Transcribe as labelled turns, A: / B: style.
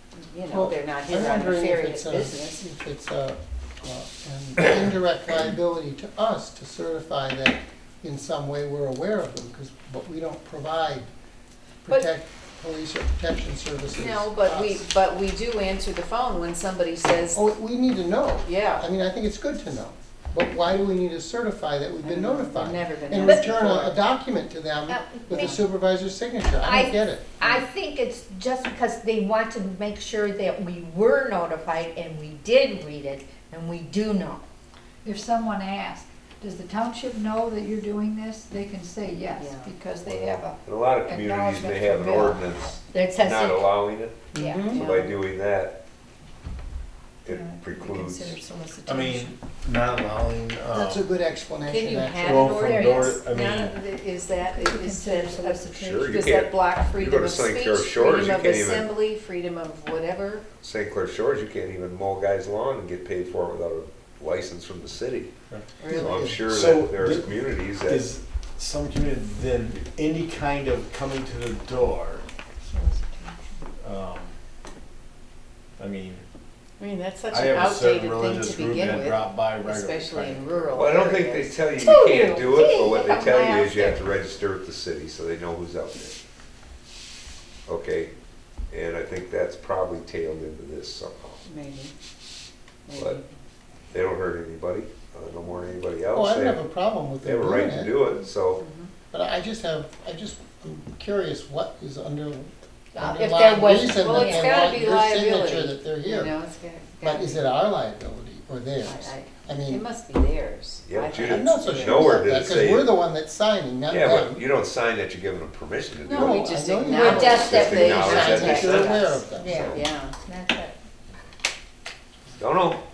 A: you know,
B: Well,
A: they're not
B: I'm
A: here on
B: wondering if
A: nefarious
B: it's a-
A: business.
B: If it's a, uh, an indirect liability to us to certify that in some way we're aware of them, because, but we don't provide
A: But-
B: protect, police or protection services.
A: No, but we,
B: us.
A: but we do answer the phone when somebody says,
B: Oh, we need to know.
A: Yeah.
B: I mean, I think it's good to know, but why do we need to certify that we've been
A: I don't know. We've
B: notified?
A: never been
B: And
A: notified.
B: return a, a document to them
C: Uh,
B: with
C: may-
B: a supervisor's signature, I
C: I-
B: don't get it.
C: I think it's just because they want to make sure that we were notified and we did read it and we do know.
D: If someone asks, does the township know that you're doing this? They can say yes,
A: Yeah.
D: because they have a,
E: In a lot of communities, they have an ordinance
C: That says
E: not
C: it,
E: allowing it,
C: yeah.
B: Mhm.
E: so by doing that,
D: you
E: it
D: know, it could be considered
E: precludes.
F: I
D: solicitation.
F: mean, not allowing,
B: That's a
F: uh,
B: good explanation,
A: Can you
B: actually.
A: have an
F: Well, from
A: ordinance?
F: door- I
A: Now, Is that,
D: Could be
A: is
D: considered
A: that,
D: solicitation.
E: Sure, you
A: does that
E: can't-
A: block
E: you go
A: freedom
E: to
A: of
E: St.
A: speech,
E: Clair Shores,
A: freedom
E: you
A: of
E: can't even-
A: assembly, freedom of whatever?
E: St. Clair Shores, you can't even mow a guy's lawn and get paid for it without a license from the city. So
A: Really?
E: I'm sure
F: So
E: that there are
F: the-
E: communities that,
F: is some community, then any kind of coming to the door, um, I mean,
A: I mean, that's such
F: I
A: an
F: have a
A: outdated thing
F: certain
A: to
F: religious group
A: begin
F: that
A: with,
F: drop by regularly.
A: especially in
E: well,
A: rural
E: I don't think they
A: areas.
E: tell you
C: Tell
E: you can't
C: you.
E: do it, but what
C: Gee,
E: they tell
C: I'm
E: you is you have to
C: asking.
E: register with the city, so they know who's out there. Okay, and I think that's probably tailed into this somehow.
A: Maybe.
E: But
A: Maybe.
E: they don't hurt anybody, uh, no more than anybody
B: Oh, I
E: else.
B: don't
E: They
B: have a
E: have,
B: problem with
E: they
B: them
E: have a
B: doing
E: right to
B: it,
E: do it, so
B: but I just have, I just, I'm curious what is
C: Uh,
B: under,
C: if
B: underlying
C: there was-
B: reason
A: well,
B: that
A: it's
B: they
A: gotta
B: want
A: be
B: your signature
A: liability,
B: that they're
A: You
B: here.
A: know, it's got.
B: But is it our liability or theirs?
A: I-
B: I
A: It
B: mean,
A: must be theirs.
E: Yeah,
A: I
E: but you
A: think
B: I'm
E: didn't-
B: not
A: it's
B: so
A: theirs.
B: sure
E: Nowhere
B: about
E: did it
B: that, because
E: say-
B: we're the one that's signing, not
E: Yeah, but
B: them.
E: you don't sign that you're giving them permission to do it.
A: No, we
B: No,
A: just
B: I know you-
A: acknowledge.
C: We're
A: that
C: just that
A: they
E: they
B: Sign
E: acknowledge
B: that
A: contacted
B: You're aware
A: us.
B: of them.
C: Yeah.
B: so.
A: Yeah,
C: That's it.
E: Don't know.